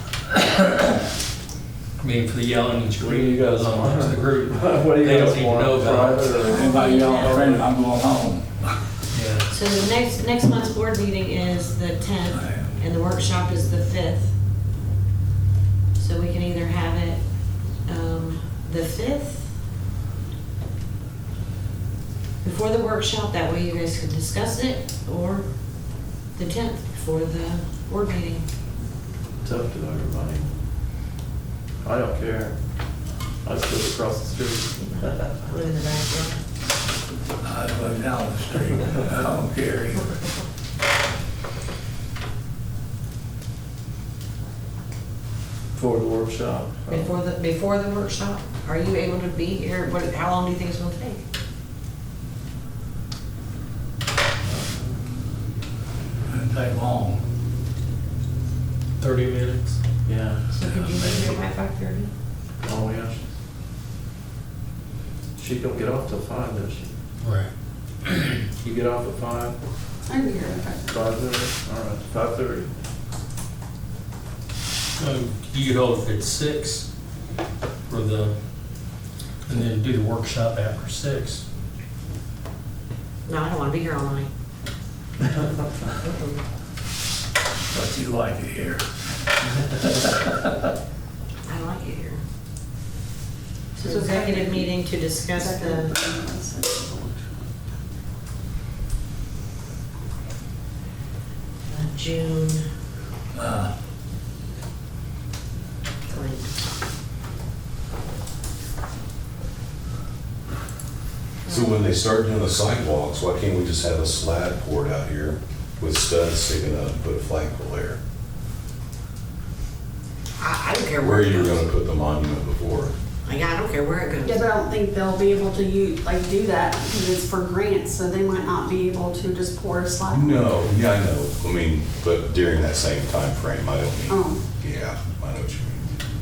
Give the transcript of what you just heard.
I mean, for the yelling and What do you screaming guys goes on amongst the group. What do you They don't guys even want? know about it. Private or- Anybody y'all friend, I'm going home. Yeah. So the next, next month's board meeting is the tenth, and the workshop is the fifth. So we can either have it, um, the fifth, before the workshop, that way you guys can discuss it, or the tenth before the board meeting. It's up to everybody. I don't care. I just live across the street. Put it in the back I live down the street, I don't care either. For the workshop. door. Before the, before the workshop, are you able to be here? What, how long do you think it's gonna take? Doesn't take long. Thirty minutes. Yeah. So could you be here by five thirty? Oh, yeah. She don't get off till five, does she? Right. You get off at five, I'd be here in fact. five thirty, all right, five thirty. Um, You could hold it at six for the, and then do the workshop after six. No, I don't wanna be here all night. But you like it here. I like it here. So it's executive meeting to discuss the, the June. Uh, like, So when they start doing the sidewalks, why can't we just have a slab poured out here with studs sticking up, and put a flagpole there? I, I don't care where Where it you were goes. gonna put the monument before? Like, I don't care where it Yeah, goes. but I don't think they'll be able to use, like, do that because it's for grants, so they might not be able to just pour a slab. No, yeah, I know. I mean, but during that same time frame, I don't Oh. mean, yeah, I know what you